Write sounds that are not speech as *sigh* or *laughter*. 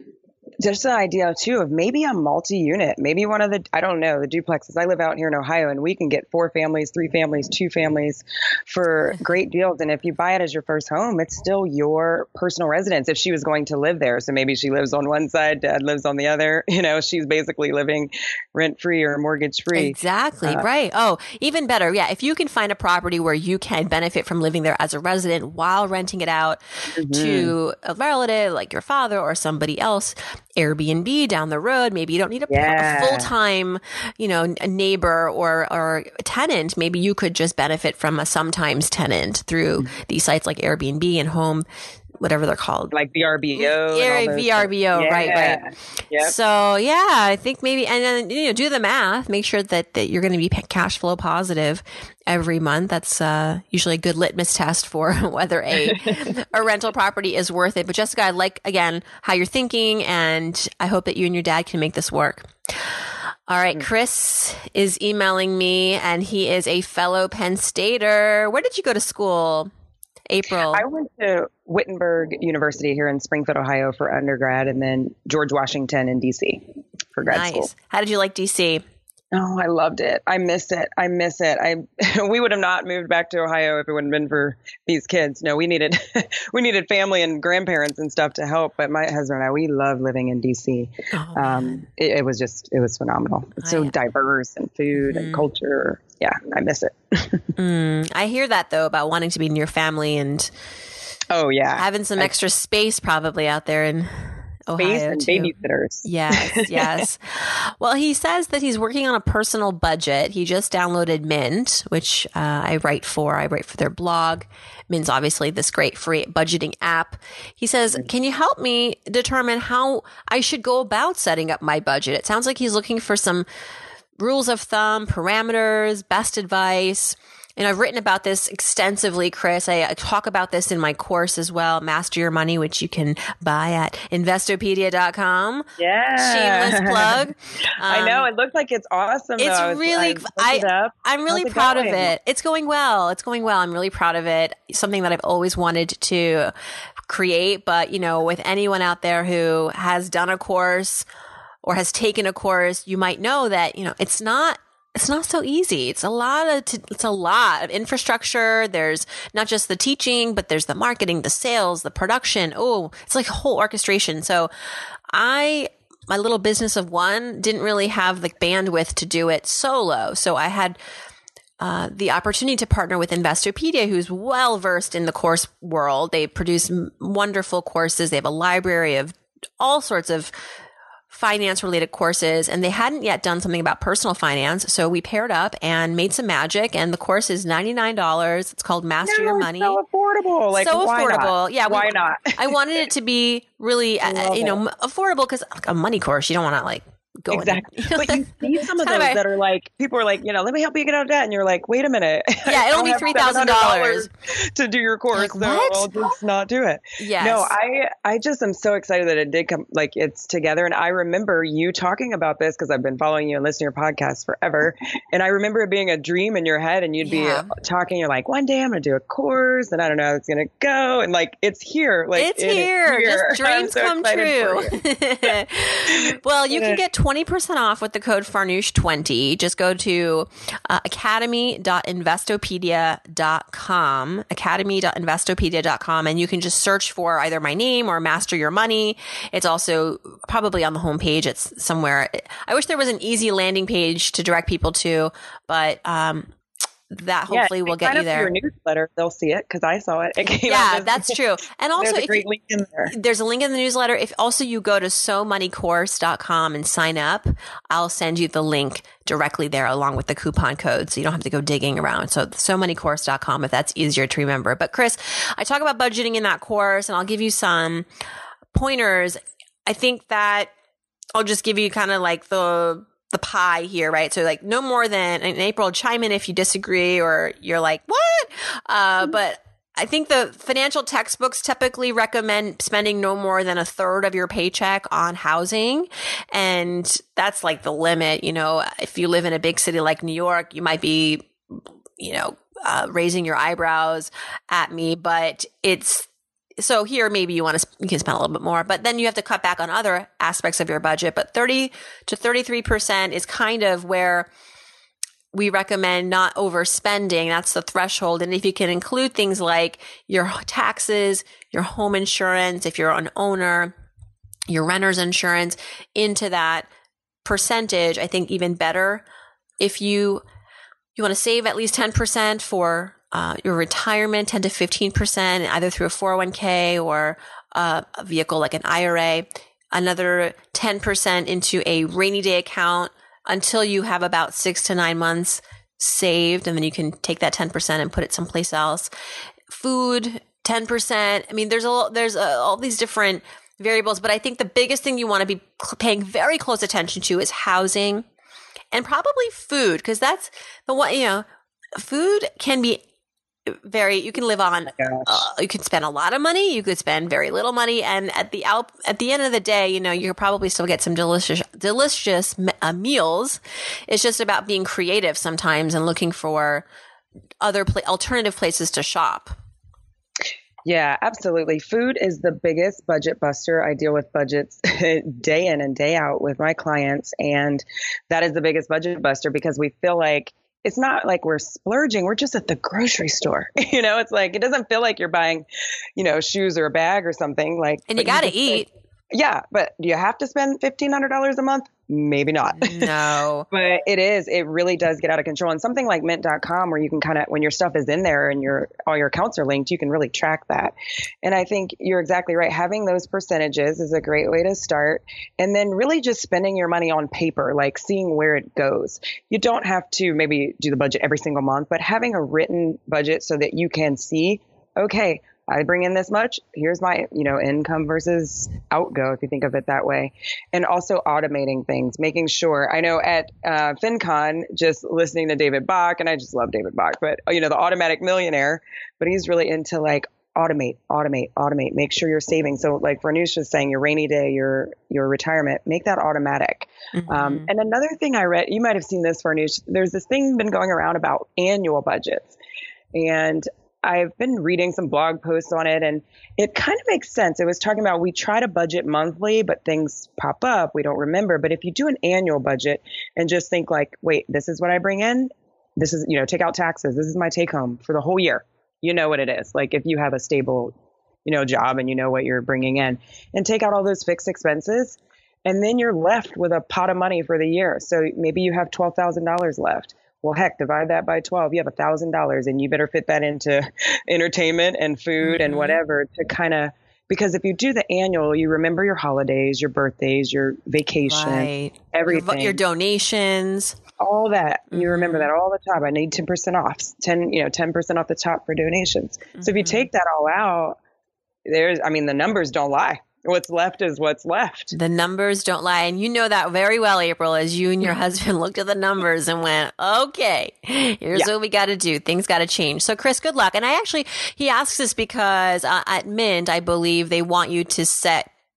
just the idea too of maybe a multi-unit, maybe one of the I don't know the duplexes. I live out here in Ohio, and we can get four families, three families, two families for great deals. And if you buy it as your first home, it's still your personal residence. If she was going to live there, so maybe she lives on one side, dad lives on the other. *laughs* You know, she's basically living rent free or mortgage free. Exactly uh, right. Oh, even better. Yeah, if you can find a property where you can benefit from living there as a resident while renting it out mm-hmm. to a relative like your father or somebody else Airbnb down the road. Maybe you don't need a, yeah. a full time, you know, a neighbor or or tenant. Maybe you could just benefit from a sometimes tenant through mm-hmm. these sites like Airbnb and Home whatever they're called. Like VRBO. Yeah, VRBO, yeah. right, right. Yep. So yeah, I think maybe, and then, you know, do the math, make sure that, that you're going to be cash flow positive every month. That's, uh, usually a good litmus test for *laughs* whether a, a rental property is worth it. But Jessica, I like, again, how you're thinking, and I hope that you and your dad can make this work. All right, mm. Chris is emailing me, and he is a fellow Penn Stater. Where did you go to school? April? I went to Wittenberg University here in Springfield, Ohio for undergrad, and then George Washington in DC for grad nice. school. How did you like DC? Oh, I loved it. I miss it. I miss it. I *laughs* we would have not moved back to Ohio if it wouldn't been for these kids. No, we needed *laughs* we needed family and grandparents and stuff to help. But my husband and I, we love living in DC. Oh, um, it, it, was just it was phenomenal. It's so I, diverse and food mm-hmm. and culture. Yeah, I miss it. *laughs* mm, I hear that though about wanting to be near family and oh yeah, having some I, extra space probably out there and Ohio and too. babysitters. *laughs* Yes, yes. well, he says that he's working on a personal budget. He just downloaded Mint, which uh, I write for. I write for their blog. Mint's obviously this great free budgeting app. He says, mm-hmm. "Can you help me determine how I should go about setting up my budget?" It sounds like he's looking for some rules of thumb, parameters, best advice. And I've written about this extensively, Chris. I, I, talk about this in my course as well, Master Your Money, which you can buy at investopedia.com. Yeah. Shameless plug. Um, *laughs* I know. It looks like it's awesome. It's though. really, I, I, I'm really proud of it. It's going well. It's going well. I'm really proud of it. Something that I've always wanted to create. But, you know, with anyone out there who has done a course or has taken a course, you might know that, you know, it's not it's not so easy. It's a lot of, t- it's a lot of infrastructure. There's not just the teaching, but there's the marketing, the sales, the production. Oh, it's like a whole orchestration. So I, my little business of one didn't really have the bandwidth to do it solo. So I had, uh, the opportunity to partner with Investopedia, who's well versed in the course world. They produce wonderful courses. They have a library of all sorts of finance related courses and they hadn't yet done something about personal finance. So we paired up and made some magic and the course is $99. It's called Master no, Your Money. so affordable. Like, so affordable. Not? Yeah. Why we, not? I wanted it to be really, *laughs* uh, you know, affordable because like a money course, you don't want to like going. Exactly. *laughs* but you see some of those that are like, people are like, you know, let me help you get out of debt. And you're like, wait a minute. *laughs* Yeah, it'll be $3,000 to do your course. Like, so I'll just not do it. Yeah. No, I, I just am so excited that it did come, like it's together. And I remember you talking about this because I've been following you and listening to your podcast forever. and I remember it being a dream in your head and you'd yeah. be talking, you're like, one day I'm going to do a course and I don't know how it's going to go. And like, it's here. Like, it's it here. here. Just *laughs* dreams so come true. well, you can get 20% off with the code Farnoosh20. Just go to uh, academy.investopedia.com, academy.investopedia.com, and you can just search for either my name or Master Your Money. It's also probably on the homepage. It's somewhere. I wish there was an easy landing page to direct people to, but um, that hopefully yeah, will get you there. Your newsletter, they'll see it because I saw it. *laughs* it yeah, that's true. And *laughs* also, there's a great you, link in there. There's a link in the newsletter. If also you go to somoneycourse.com and sign up, I'll send you the link directly there along with the coupon code, so you don't have to go digging around. So somoneycourse.com if that's easier to remember. But Chris, I talk about budgeting in that course, and I'll give you some pointers. I think that I'll just give you kind of like the the pie here, right? So like no more than in April, chime in if you disagree or you're like, what? Uh, mm-hmm. but I think the financial textbooks typically recommend spending no more than a third of your paycheck on housing. And that's like the limit. You know, if you live in a big city like New York, you might be, you know, uh, raising your eyebrows at me, but it's so here maybe you want to you can spend a little bit more, but then you have to cut back on other aspects of your budget. But 30 to 33% is kind of where we recommend not overspending. That's the threshold. And if you can include things like your taxes, your home insurance, if you're an owner, your renter's insurance into that percentage, I think even better. If you you want to save at least 10% for uh, your retirement, 10 to 15%, either through a 401k or uh, a vehicle like an IRA, another 10% into a rainy day account until you have about six to nine months saved. And then you can take that 10% and put it someplace else. Food, 10%. I mean, there's a, there's a, all these different variables, but I think the biggest thing you want to be paying very close attention to is housing and probably food because that's the one you know food can be very you can live on uh, you can spend a lot of money you could spend very little money and at the out at the end of the day you know you could probably still get some delicious delicious uh, meals it's just about being creative sometimes and looking for other pla- alternative places to shop yeah, absolutely. Food is the biggest budget buster. I deal with budgets *laughs* day in and day out with my clients. And that is the biggest budget buster because we feel like it's not like we're splurging. We're just at the grocery store. *laughs* you know, it's like, it doesn't feel like you're buying, you know, shoes or a bag or something like, and you got to eat. yeah. But do you have to spend $1,500 a month? Maybe not. No. *laughs* but it is, it really does get out of control. And something like mint.com where you can kind of, when your stuff is in there and your, all your accounts are linked, you can really track that. And I think you're exactly right. Having those percentages is a great way to start. And then really just spending your money on paper, like seeing where it goes. You don't have to maybe do the budget every single month, but having a written budget so that you can see, okay, I bring in this much. Here's my, you know, income versus outgo, if you think of it that way. And also automating things, making sure. I know at uh, FinCon, just listening to David Bach, and I just love David Bach, but, you know, the automatic millionaire, but he's really into like automate, automate, automate. Make sure you're saving. So, like Farnoosh was saying, your rainy day, your your retirement, make that automatic. Mm-hmm. Um, and another thing I read, you might have seen this, Farnoosh. There's this thing been going around about annual budgets, and I've been reading some blog posts on it and it kind of makes sense. It was talking about we try to budget monthly, but things pop up. We don't remember. But if you do an annual budget and just think like, wait, this is what I bring in. This is, you know, take out taxes. This is my take home for the whole year. You know what it is. Like if you have a stable, you know, job and you know what you're bringing in and take out all those fixed expenses. And then you're left with a pot of money for the year. So maybe you have $12,000 left well, heck, divide that by 12. You have a thousand dollars and you better fit that into *laughs* entertainment and food mm-hmm. and whatever to kind of, because if you do the annual, you remember your holidays, your birthdays, your vacation, right. everything, your, your, donations, all that. Mm-hmm. You remember that all the time. I need 10% off, 10, you know, 10% off the top for donations. Mm-hmm. So if you mm-hmm. take that all out, there's, I mean, the numbers don't lie what's left is what's left. The numbers don't lie. And you know that very well, April, as you and your *laughs* husband looked at the numbers and went, okay, here's yeah. what we got to do. Things got to change. So, Chris, good luck. And I actually, he asks this because uh, at Mint, I believe they want you to set